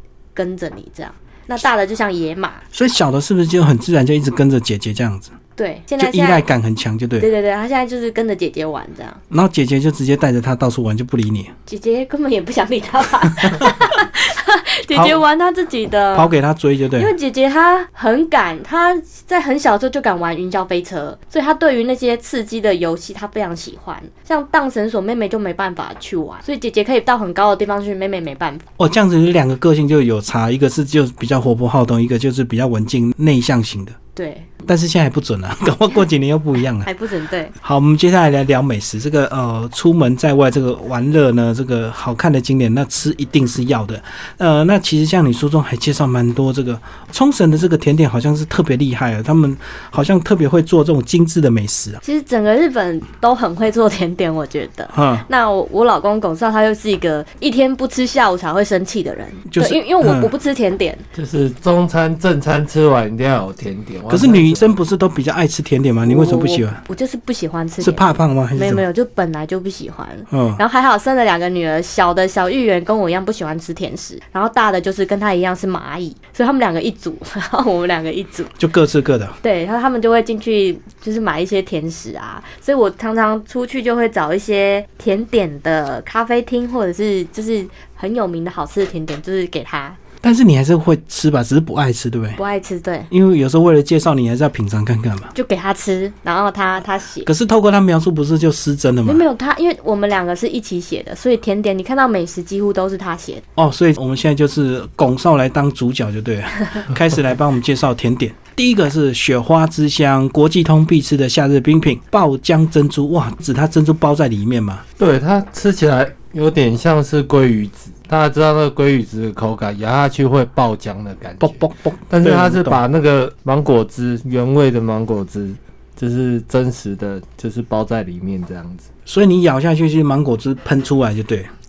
跟着你这样。那大的就像野马，所以小的是不是就很自然就一直跟着姐姐这样子，对，现就在依现赖在。感很强，就对了。对对对，他现在就是跟着姐姐玩这样，然后姐姐就直接带着他到处玩，就不理你，姐姐根本也不想理他 吧，姐姐玩她自己的，跑给他追，就对因了。为姐姐她很敢，她在很小的时候就敢玩云霄飞车，所以她对于那些刺激的游戏她非常喜欢。像荡绳索，妹妹就没办法去玩，所以姐姐可以到很高的地方去，妹妹没办法。哦，这样子你两个个性就有差，一个是就比较活泼好动，一个就是比较文静内向型的。对，但是现在还不准啊，搞不好过几年又不一样了。还不准对。好，我们接下来来聊美食。这个呃，出门在外，这个玩乐呢，这个好看的景点，那吃一定是要的。呃，那其实像你书中还介绍蛮多这个冲绳的这个甜点，好像是特别厉害啊，他们好像特别会做这种精致的美食啊。其实整个日本都很会做甜点，我觉得。哈，那我我老公龚少他又是一个一天不吃下午茶会生气的人，就是对因为因为我、嗯我不吃甜点，就是中餐正餐吃完一定要有甜点。可是女生不是都比较爱吃甜点吗？你为什么不喜我欢？？我我就是不喜欢吃是甜点，怕胖吗？还没是有什没么？有，就本来就不喜欢。嗯，然后还好生了两个女儿，小的小芋圆跟我一样不喜欢吃甜食，然后大的就是跟她一样是蚂蚁，所以他们两个一组， 然后我们两个一组，就各吃各的。对，然后他们就会进去就是买一些甜食啊，所以我常常出去就会找一些甜点的咖啡厅或者是就是很有名的好吃的甜点，就是给他但是你还是会吃吧，只是不爱吃，对不对？不爱吃，对，因为有时候为了介绍你，还是要品尝看看嘛。就给他吃，然后他他写。可是透过他描述，不是就失真了没吗有？没有他，因为我们两个是一起写的，所以甜点你看到美食几乎都是他写的。哦，所以我们现在就是拱少来当主角就对了， 开始来帮我们介绍甜点。第一个是雪花之乡国际通必吃的夏日冰品爆浆珍珠，哇，指它珍珠包在里面嘛？对它吃起来有点像是鲑鱼子，大家知道那个鲑鱼子的口感，咬下去会爆浆的感啵觉。啵啵，但是它是对我们把那个芒果汁原味的芒果汁，就是真实的，就是包在里面这样子。懂，所以你咬下去是芒果汁喷出来就对了。